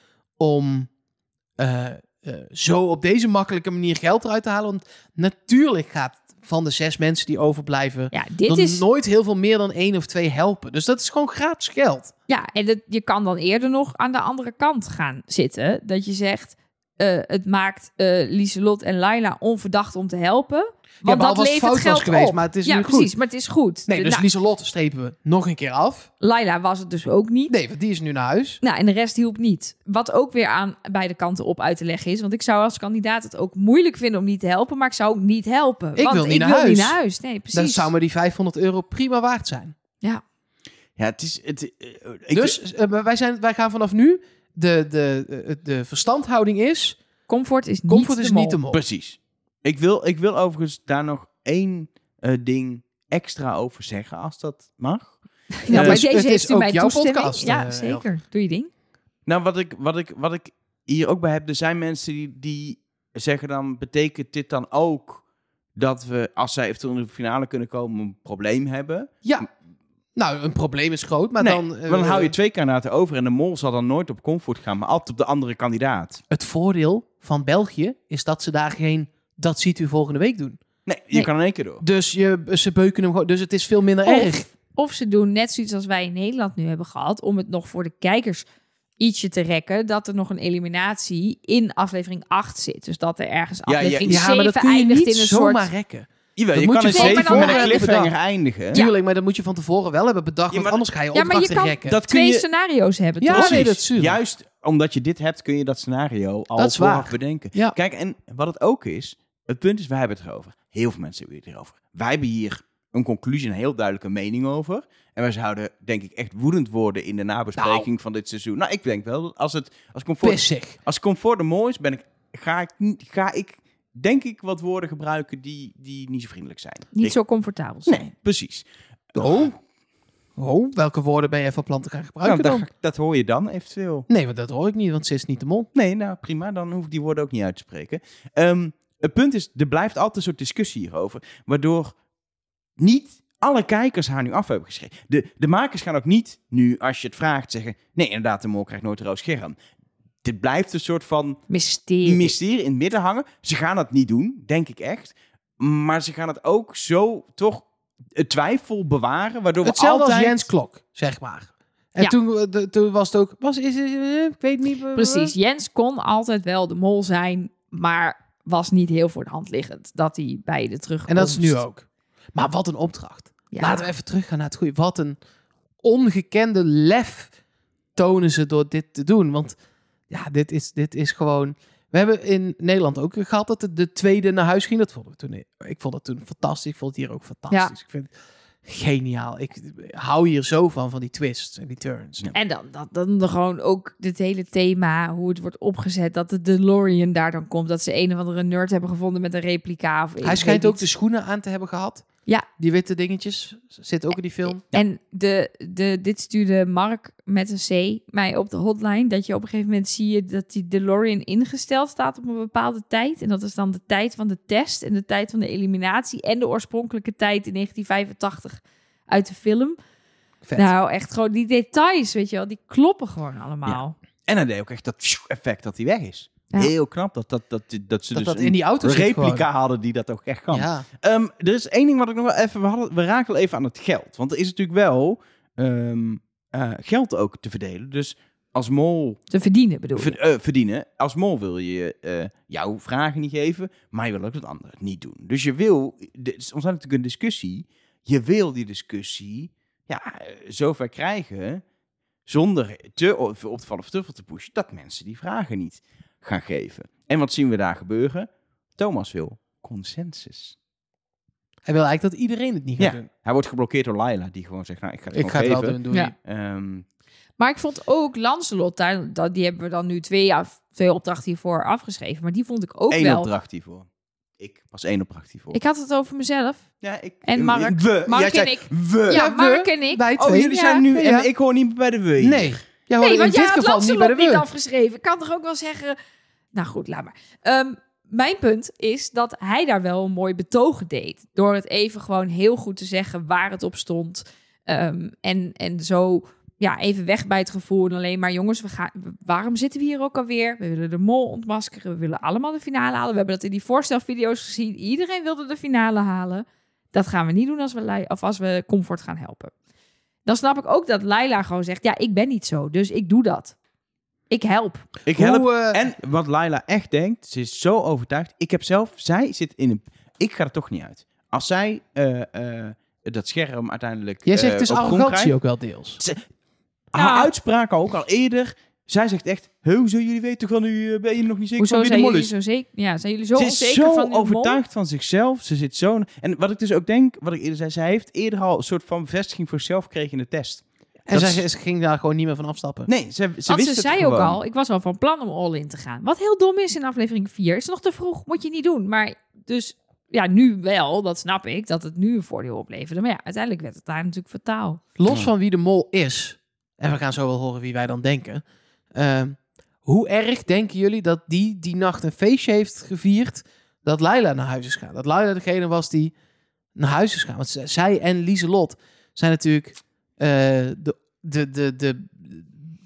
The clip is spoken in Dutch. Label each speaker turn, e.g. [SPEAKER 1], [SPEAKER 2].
[SPEAKER 1] om eh, eh, zo op deze makkelijke manier geld eruit te halen. Want natuurlijk gaat van de zes mensen die overblijven
[SPEAKER 2] Ja, dit
[SPEAKER 1] dan
[SPEAKER 2] is...
[SPEAKER 1] nooit heel veel meer dan één of twee helpen. Dus dat is gewoon gratis geld.
[SPEAKER 2] Ja, en dat, je kan dan eerder nog aan de andere kant gaan zitten. Dat je zegt, het maakt Lieselot en Laila onverdacht om te helpen. Want
[SPEAKER 1] behalve
[SPEAKER 2] dat levert
[SPEAKER 1] fout was
[SPEAKER 2] geld
[SPEAKER 1] geweest,
[SPEAKER 2] op.
[SPEAKER 1] maar het is
[SPEAKER 2] ja,
[SPEAKER 1] nu
[SPEAKER 2] precies,
[SPEAKER 1] goed.
[SPEAKER 2] maar het is goed.
[SPEAKER 1] Nee, dus
[SPEAKER 2] nou,
[SPEAKER 1] Lieselot strepen we nog een keer af.
[SPEAKER 2] Laila was het dus ook niet.
[SPEAKER 1] Nee, want die is nu naar huis.
[SPEAKER 2] Nou, en de rest hielp niet. Wat ook weer aan beide kanten op uit te leggen is. Want ik zou als kandidaat het ook moeilijk vinden om niet te helpen. Maar ik zou ook niet helpen.
[SPEAKER 1] Ik
[SPEAKER 2] want
[SPEAKER 1] wil niet
[SPEAKER 2] ik
[SPEAKER 1] naar
[SPEAKER 2] wil
[SPEAKER 1] huis.
[SPEAKER 2] niet naar huis. Nee, precies.
[SPEAKER 1] Dan zou me die 500 euro prima waard zijn.
[SPEAKER 2] Ja,
[SPEAKER 3] ja, het is, het, eh, ik,
[SPEAKER 1] dus eh, wij, zijn, wij gaan vanaf nu... De, de, de, de verstandhouding is...
[SPEAKER 2] comfort is
[SPEAKER 1] Comfort
[SPEAKER 2] niet
[SPEAKER 1] is
[SPEAKER 2] de mol.
[SPEAKER 1] niet de mol.
[SPEAKER 3] Precies. Ik wil, ik wil overigens daar nog één eh, ding extra over zeggen, als dat mag.
[SPEAKER 2] Ja,
[SPEAKER 3] Eh,
[SPEAKER 2] maar
[SPEAKER 3] het is-
[SPEAKER 2] deze
[SPEAKER 1] het is
[SPEAKER 2] heeft u
[SPEAKER 1] ook
[SPEAKER 2] mijn
[SPEAKER 1] jouw
[SPEAKER 2] toestemming.
[SPEAKER 1] podcast,
[SPEAKER 2] Ja,
[SPEAKER 1] eh,
[SPEAKER 2] zeker. Doe je ding.
[SPEAKER 3] Nou, wat ik, wat, ik, wat ik hier ook bij heb, er zijn mensen die, die zeggen dan, betekent dit dan ook dat we, als zij eventueel in de finale kunnen komen, een probleem hebben?
[SPEAKER 1] Ja. Nou, een probleem is groot, maar
[SPEAKER 3] nee,
[SPEAKER 1] dan... eh,
[SPEAKER 3] dan hou je twee kandidaten over en de mol zal dan nooit op comfort gaan, maar altijd op de andere kandidaat.
[SPEAKER 1] Het voordeel van België is dat ze daar geen... Dat ziet u volgende week doen.
[SPEAKER 3] Nee, je
[SPEAKER 2] Nee.
[SPEAKER 3] kan in één keer door.
[SPEAKER 1] Dus je, ze beuken hem gewoon. Dus het is veel minder erg.
[SPEAKER 2] Of, ze doen net zoiets als wij in Nederland nu hebben gehad, om het nog voor de kijkers ietsje te rekken, dat er nog een eliminatie in aflevering 8 zit. Dus dat er ergens
[SPEAKER 3] Ja, ja,
[SPEAKER 2] aflevering
[SPEAKER 1] Ja,
[SPEAKER 2] 7
[SPEAKER 1] maar dat kun je
[SPEAKER 2] eindigt
[SPEAKER 1] niet
[SPEAKER 2] in een
[SPEAKER 1] zomaar
[SPEAKER 2] soort...
[SPEAKER 1] rekken.
[SPEAKER 3] Jawel, je
[SPEAKER 1] moet
[SPEAKER 3] kan
[SPEAKER 1] je
[SPEAKER 3] een zeven met een cliffhanger eindigen.
[SPEAKER 1] Tuurlijk, maar dat moet je van tevoren wel hebben bedacht.
[SPEAKER 3] Ja,
[SPEAKER 1] want anders ga je
[SPEAKER 2] Ja, maar je
[SPEAKER 1] opdrachten
[SPEAKER 2] kan-
[SPEAKER 1] rekken.
[SPEAKER 3] Dat kun
[SPEAKER 2] Twee
[SPEAKER 3] je...
[SPEAKER 2] scenario's hebben,
[SPEAKER 1] Ja,
[SPEAKER 2] toch?
[SPEAKER 1] nee, dat is
[SPEAKER 3] Juist omdat je dit hebt, kun je dat scenario al
[SPEAKER 1] Dat
[SPEAKER 3] vooraf
[SPEAKER 1] waar.
[SPEAKER 3] bedenken.
[SPEAKER 1] Ja.
[SPEAKER 3] Kijk, en wat het ook is, het punt is, wij hebben het erover. Heel veel mensen hebben het erover. Wij hebben hier een conclusie, een heel duidelijke mening over. En wij zouden, denk ik, echt woedend worden in de nabespreking van dit seizoen. Nou, ik denk wel, dat als het als comfort,
[SPEAKER 1] Pissig.
[SPEAKER 3] als comfort de mooi is, ben ik, ga, ik, niet- ga ik, denk ik, wat woorden gebruiken die, die niet zo vriendelijk zijn.
[SPEAKER 2] Niet
[SPEAKER 3] Ik-
[SPEAKER 2] zo comfortabel zijn.
[SPEAKER 3] Nee, precies.
[SPEAKER 1] Oh. Oh, welke woorden ben jij van plan te gaan
[SPEAKER 3] Nou,
[SPEAKER 1] gebruiken
[SPEAKER 3] dat,
[SPEAKER 1] dan?
[SPEAKER 3] dat hoor je dan eventueel.
[SPEAKER 1] Nee, want dat hoor ik niet, want ze is niet de mol.
[SPEAKER 3] Nee, nou prima, dan hoef ik die woorden ook niet uit te spreken. Ehm, het punt is, er blijft altijd een soort discussie hierover, waardoor niet alle kijkers haar nu af hebben geschreven. De, de makers gaan ook niet nu, als je het vraagt, zeggen: nee, inderdaad, de mol krijgt nooit een rood scherm. Dit blijft een soort van
[SPEAKER 2] Mysterie.
[SPEAKER 3] mysterie in het midden hangen. Ze gaan dat niet doen, denk ik echt. Maar ze gaan het ook zo toch het twijfel bewaren, waardoor we
[SPEAKER 1] Hetzelfde
[SPEAKER 3] altijd...
[SPEAKER 1] als Jens Klok, zeg maar. En
[SPEAKER 2] Ja.
[SPEAKER 1] toen, eh, de- toen was het ook... Was, is, is- eh, ik weet niet... eh,
[SPEAKER 2] Precies. Jens kon altijd wel de mol zijn, maar was niet heel voor de hand liggend dat hij bij de terugkomst...
[SPEAKER 1] En dat is nu ook. Maar wat een opdracht.
[SPEAKER 2] Ja.
[SPEAKER 1] Laten we even teruggaan naar het goede. Wat een ongekende lef tonen ze door dit te doen. Want ja, dit is, dit is gewoon... We hebben in Nederland ook gehad dat de, de tweede naar huis ging. Dat vonden we toen... Ik vond het toen fantastisch. Ik vond het hier ook fantastisch. Ik vind het geniaal. Ik hou hier zo van, van die twists en die turns.
[SPEAKER 3] Ja.
[SPEAKER 2] En dan, dat, dan gewoon ook het hele thema, hoe het wordt opgezet, dat de DeLorean daar dan komt. Dat ze een of andere nerd hebben gevonden met een replica. Of
[SPEAKER 1] Hij schijnt ook de schoenen aan te hebben gehad.
[SPEAKER 2] Ja.
[SPEAKER 1] Die witte dingetjes. Zit ook in die film.
[SPEAKER 2] En de, de, dit stuurde Mark met een C mij op de hotline. Dat je op een gegeven moment zie je dat die DeLorean ingesteld staat op een bepaalde tijd. En dat is dan de tijd van de test en de tijd van de eliminatie. En de oorspronkelijke tijd in 1985 uit de film.
[SPEAKER 1] Vet.
[SPEAKER 2] Nou, echt gewoon die details, weet je wel. Die kloppen gewoon allemaal.
[SPEAKER 3] En hij deed ook echt dat effect dat hij weg is.
[SPEAKER 2] Ja.
[SPEAKER 3] Heel knap dat, dat, dat, dat ze
[SPEAKER 1] Dat
[SPEAKER 3] dus
[SPEAKER 1] dat in die auto
[SPEAKER 3] een
[SPEAKER 1] zit
[SPEAKER 3] replica hadden die dat ook echt kan.
[SPEAKER 1] Ja.
[SPEAKER 3] Ehm, er is één ding wat ik nog wel even... We, hadden, we raken wel even aan het geld. Want er is natuurlijk wel ehm, eh, geld ook te verdelen. Dus als mol
[SPEAKER 2] Te verdienen bedoel
[SPEAKER 3] ver- eh, verdienen. Als mol wil je eh, jouw vragen niet geven. Maar je wil ook dat anderen het niet doen. Dus je wil... Er is ontstaat natuurlijk een discussie. Je wil die discussie ja, zover krijgen... zonder te op op te vallen of te veel te pushen... dat mensen die vragen niet gaan geven. En wat zien we daar gebeuren? Thomas wil consensus.
[SPEAKER 1] Hij wil eigenlijk dat iedereen het niet gaat
[SPEAKER 3] Ja.
[SPEAKER 1] doen.
[SPEAKER 3] Hij wordt geblokkeerd door Laila, die gewoon zegt, nou, ik ga het
[SPEAKER 1] Ik ga
[SPEAKER 3] gewoon
[SPEAKER 1] het wel doen, doe
[SPEAKER 2] Ja.
[SPEAKER 3] Ehm,
[SPEAKER 2] Maar ik vond ook Lancelot, daar, dat, die hebben we dan nu twee, af, twee opdrachten hiervoor afgeschreven. Maar die vond ik ook
[SPEAKER 3] één
[SPEAKER 2] wel.
[SPEAKER 3] opdracht hiervoor. Ik was één opdracht hiervoor.
[SPEAKER 2] Ik had het over mezelf.
[SPEAKER 3] ja, ik,
[SPEAKER 2] En Mark.
[SPEAKER 3] We.
[SPEAKER 2] Mark
[SPEAKER 3] Jij
[SPEAKER 2] en
[SPEAKER 3] zei
[SPEAKER 2] ik.
[SPEAKER 3] We.
[SPEAKER 2] Ja,
[SPEAKER 1] Ja, we.
[SPEAKER 2] Mark en ik.
[SPEAKER 1] Wij
[SPEAKER 3] Oh, jullie
[SPEAKER 2] Ja.
[SPEAKER 3] zijn nu...
[SPEAKER 1] Ja.
[SPEAKER 3] En ik hoor niet bij de we. hier.
[SPEAKER 1] Nee. Hoort
[SPEAKER 2] Nee, want jij had Lancelot niet afgeschreven. Ik kan toch ook wel zeggen... Nou goed, laat maar. Ehm, mijn punt is dat hij daar wel een mooi betogen deed. Door het even gewoon heel goed te zeggen waar het op stond. Ehm, en, en zo ja, even weg bij het gevoel. En alleen maar jongens, we gaan, waarom zitten we hier ook alweer? We willen de mol ontmaskeren. We willen allemaal de finale halen. We hebben dat in die voorstelvideo's gezien. Iedereen wilde de finale halen. Dat gaan we niet doen als we, of als we Comfort gaan helpen. Dan snap ik ook dat Laila gewoon zegt... ja, ik ben niet zo, dus ik doe dat. Ik help.
[SPEAKER 3] Ik help.
[SPEAKER 1] Hoe, eh,
[SPEAKER 3] En wat Laila echt denkt, ze is zo overtuigd. Ik heb zelf, zij zit in een... Ik ga er toch niet uit. Als zij eh, eh, dat scherm uiteindelijk
[SPEAKER 1] Jij zegt
[SPEAKER 3] groen
[SPEAKER 1] arrogantie ook wel deels.
[SPEAKER 3] Haar
[SPEAKER 2] Ja.
[SPEAKER 3] uitspraak ook al eerder. Zij zegt echt, hoezo jullie weten toch wel nu, ben je nog niet zeker
[SPEAKER 2] Hoezo
[SPEAKER 3] van wie de
[SPEAKER 2] zijn
[SPEAKER 3] mol
[SPEAKER 2] jullie
[SPEAKER 3] is?
[SPEAKER 2] zo zeker? Ja, zijn jullie zo
[SPEAKER 3] ze is zo
[SPEAKER 2] van
[SPEAKER 3] overtuigd van zichzelf. Ze zit zo... En wat ik dus ook denk, wat ik eerder zei, zij heeft eerder al een soort van bevestiging voor zichzelf gekregen in de test.
[SPEAKER 1] En
[SPEAKER 3] Dat
[SPEAKER 1] zij
[SPEAKER 3] is-
[SPEAKER 1] ze ging daar gewoon niet meer van afstappen.
[SPEAKER 3] Nee, ze, ze
[SPEAKER 2] Want
[SPEAKER 3] wist
[SPEAKER 2] ze
[SPEAKER 3] het
[SPEAKER 2] zei ook al, ik was al van plan om all-in te gaan. Wat heel dom is in aflevering 4. Is nog te vroeg, moet je niet doen. Maar dus, ja, nu wel, dat snap ik, dat het nu een voordeel opleverde. Maar ja, uiteindelijk werd het daar natuurlijk fataal.
[SPEAKER 1] Los van wie de mol is, en we gaan zo wel horen wie wij dan denken. Ehm, hoe erg denken jullie dat die die nacht een feestje heeft gevierd dat Laila naar huis is gegaan? Dat Laila degene was die naar huis is gegaan. Want zij en Lieselot zijn natuurlijk eh, de, de, de, de